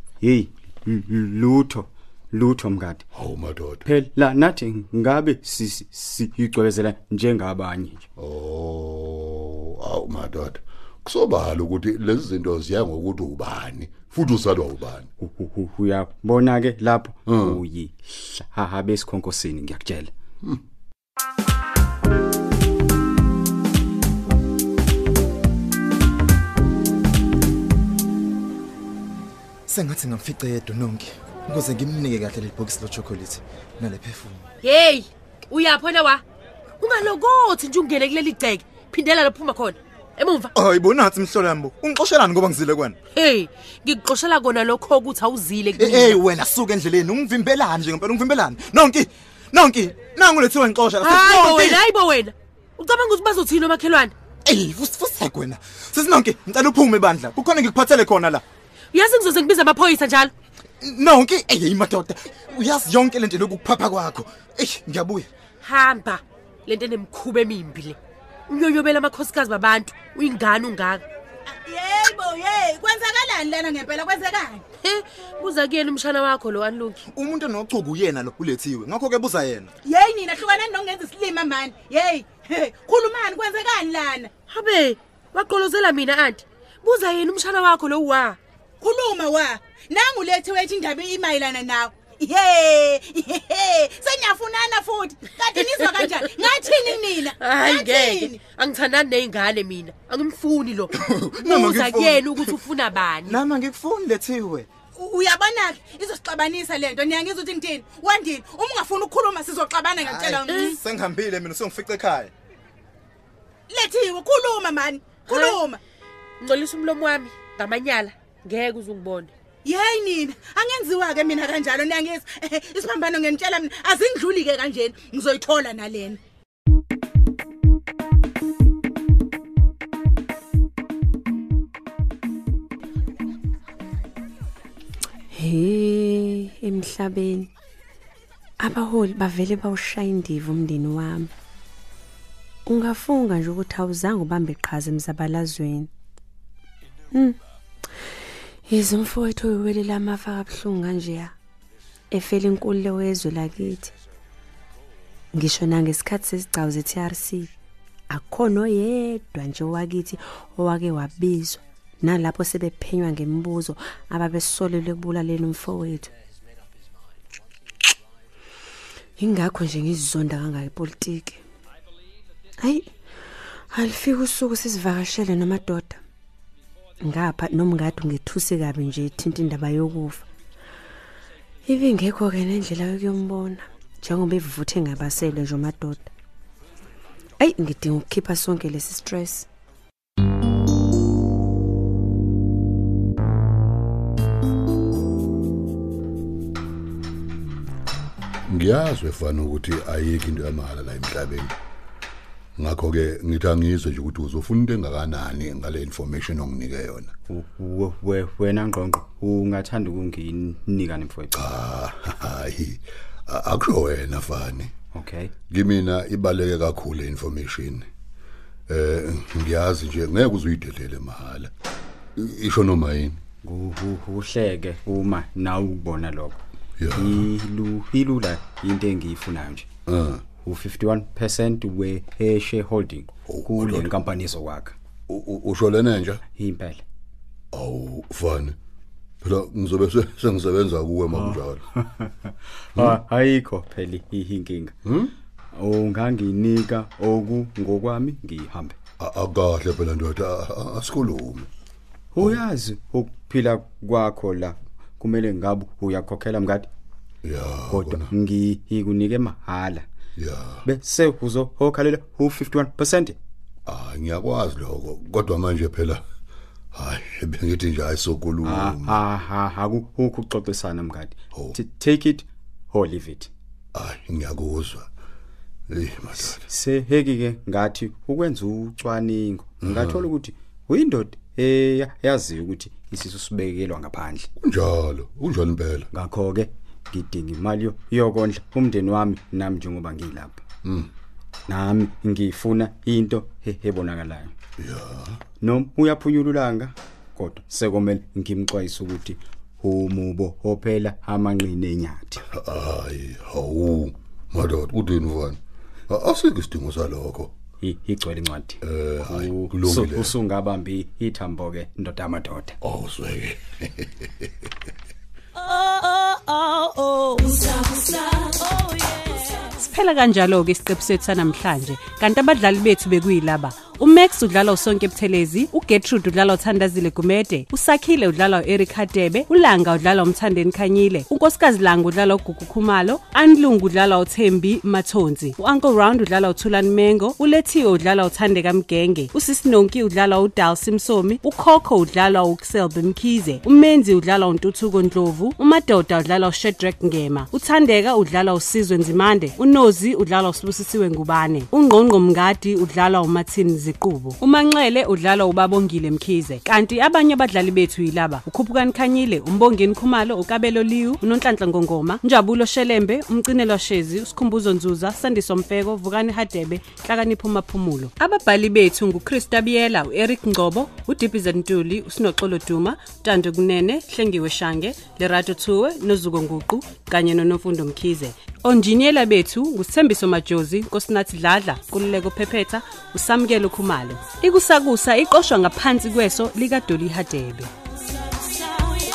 hey lutho lutho mngadi hawu Oh, madoda phela nathi ngabe si- si- siyigcwebezela njengabanye nje oh awu madoda kusobala ukuthi lezi zinto ziya ngokuthi ubani futhi usalwa ubani uyabona ke lapho Mm. uyihlaha besikhonkosini ngiyakutshela sengathi ngamfice yedwa nonke ukuze ngimnike kahle leli bhokisi lochocolate nale perfume Hey, uyaphona wa? Ungalokothi nje ungene kuleli gceke. Phindela laphuma khona. Emumva. hayi bonathi mhlolambo ungixoshelani ngoba ngizile kwena Hey, ngikuxoshela kona lokho ukuthi awuzile Eh, hey wena suka endleleni ungivimbelani nje ngempela ungivimbelani nonki nonki nangu lethiwe ngixosha Hayibo eh. wena, hayibo wena. Ucabanga ukuthi bazothina omakhelwane? Ey, fusifusa kwena. Sisinonke, ngicela uphume bandla. Kukhona ngikuphathele khona la. Uyazi ngizoze ngibize amaphoyisa njalo. Nonke, ey madoda, uyazi yonke lento lokuphapha kwakho. Ey, ngiyabuya. Hamba. Lento enemkhuba emimbi le. Uyoyobela amakhosikazi babantu, uyingane ungaka. Yebo, hey, kwenzakalani lana ngempela kwenzekani? Buza kuyena umshana wakho lo anluki. Umuntu nochuku uyena lo ulethiwe. Ngakho ke buza yena. Hey nina hlukanani nokungenza isilima mani. Hey, hey, khulumani kwenzekani lana? Habe, waqolozela mina anti. Buza yena umshana wakho lo wa. Khuluma wa. Nangu lethe wethu indaba imayilana nawe. Hey, hey, senyafunana futhi. Kanti nizwa kanjani? Ngathini nina? Hayi Ngathini? ngeke, angithandani nezingane mina. Angimfuni lo. Noma Buza ngikufuni. kuyena ukuthi ufuna bani. Nama ngikufuni lethiwe. U- uyabona ke izosixabanisa lento niyangizwa ukuthi ngithini wandini uma ungafuna ukukhuluma sizoxabana ngiyakutshela Hayi, wena. Sengihambile mina sengifice ekhaya. lethiwe khuluma mani khuluma Ngcolisa umlomo wami ngamanyala. Ngeke uzungibone. yeyi nina angenziwa-ke mina kanjalo niyangizwa Ehe, isiphambano ngenitshela mina azindluli-ke kanjena ngizoyithola nalena he emhlabeni abaholi bavele bawushaya indiva umndeni wami ungafunga nje ukuthi awuzange ubambe iqhaza emzabalazweni hm yize umfowethu uyiwelela amafa kabuhlungu kanjeya efela inkululeko yezwe lakithi ngisho nangesikhathi sesigcawu ze-trc akukhona oyedwa nje owakithi owake wabizwa nalapho sebephenywa ngemibuzo ababesolelwe ekubulaleni umfowethu yingakho nje ngizizonda kangaka ipolitiki hayi alifika usuku sizivakashele namadoda ngapha nomngadi ungethusi kabi nje ithinta indaba yokufa ibingekho-ke nendlela yokuyombona njengoba ivuthe ngabaselwe nje umadoda ayi ngidinga ukukhipha sonke lesi stress ngiyazwe fana ukuthi ayikho into yamahala la emhlabeni ngakho ke ngithi angizwe nje ukuthi uzofuna into engakanani ngale information onginike yona We- we- wena ngqongqo ungathanda ukunginika nemfowethu cha hayi a- akusho wena fani okay kimina ibaleke kakhulu le information eh ngiyazi nje ngeke uzuyidelele mahala I- isho noma yini uhleke uma nawe ukubona lokho Ilu- ilula into engiyifunayo nje Ah. u-51% Oh, we-shareholding kule nkampani ezokwakha U- u- usho lena nje impela awu fani phela ngizobe se- sengisebenza kuwe makunjalo Oh. Ah, ayikho phela i- inkinga Hmm? unganginika oku ngokwami ngihambe akahle phela ndoda asikhulume uyazi ukuphila kwakho la kumele ngabe uyakhokhela mngadi ya kodwa ngiyikunike mahala ya bese uzohokhalela u51% hayi ngiyakwazi lokho kodwa manje phela hayi bengithi nje ayisokhuluma ha ha akukho ukuxoxisana mngadi T- take it or leave it hayi ngiyakuzwa Eh madoda seheki ke ngathi ukwenza ucwaningo ngathola ukuthi uyindoda eyaziyo ukuthi isisu sibekelwa ngaphandle kunjalo kunjalo impela ngakho ke ngidinga imali yo- yokondla umndeni wami nami njengoba ngilapha Mm. nami ngifuna into he- ebonakalayo ya noma uyaphunyululanga kodwa sekomele ngimxwayise ukuthi umubo ophela amanqine enyathi hayi hawu madoda udini vani asikho isidingo salokho igcwele incwadi eh hayi U- kulungile usu- usungabambi ithambo ke ndoda amadoda awuzweke siphela kanjalo-ke isiqephu sethu sanamhlanje kanti abadlali bethu bekuyilaba umax udlalwa usonke ebuthelezi ugertrude udlalwa uthandazile gumede usakhile udlalwa u-eric hadebe ulanga udlalwa umthandeni khanyile unkosikazi langa udlalwa ugugu khumalo anlungu udlalwa uthembi mathonzi u-uncle round udlalwa uthulani mengo ulethiwe udlalwa uthandeka mgenge usisinonki udlalwa udalsi msomi ukhokho udlalwa ukuselbe mkhize umenzi udlalwa untuthuko ndlovu umadoda udlalwa ushedrak ngema uthandeka udlalwa usizwe nzimande unozi udlalwa usibusisiwe ngubane ungqongqo mngadi udlalwa umathini ziqubo umanxele udlalwa ubabongile mkhize kanti abanye abadlali bethu yilaba ukhuphukani khanyile umbongeni khumalo ukabelo liwu unonhlanhla ngongoma njabulo shelembe umcinelwa shezi usikhumbuzo nzuza sandiso mfeko vukani hadebe hlakanipho maphumulo ababhali bethu ngukrista biyela u-eric ngcobo udibhize ntuli usinoxolo duma tando kunene hlengiwe shange lerato thuwe nozuko nguqu kanye nonofundo mkhize onjiniyela bethu ngusithembiso majozi nkosinathi dladla kululeko phephetha usamukelo khumalo ikusakusa iqoshwa ngaphansi kweso likadoli hadebe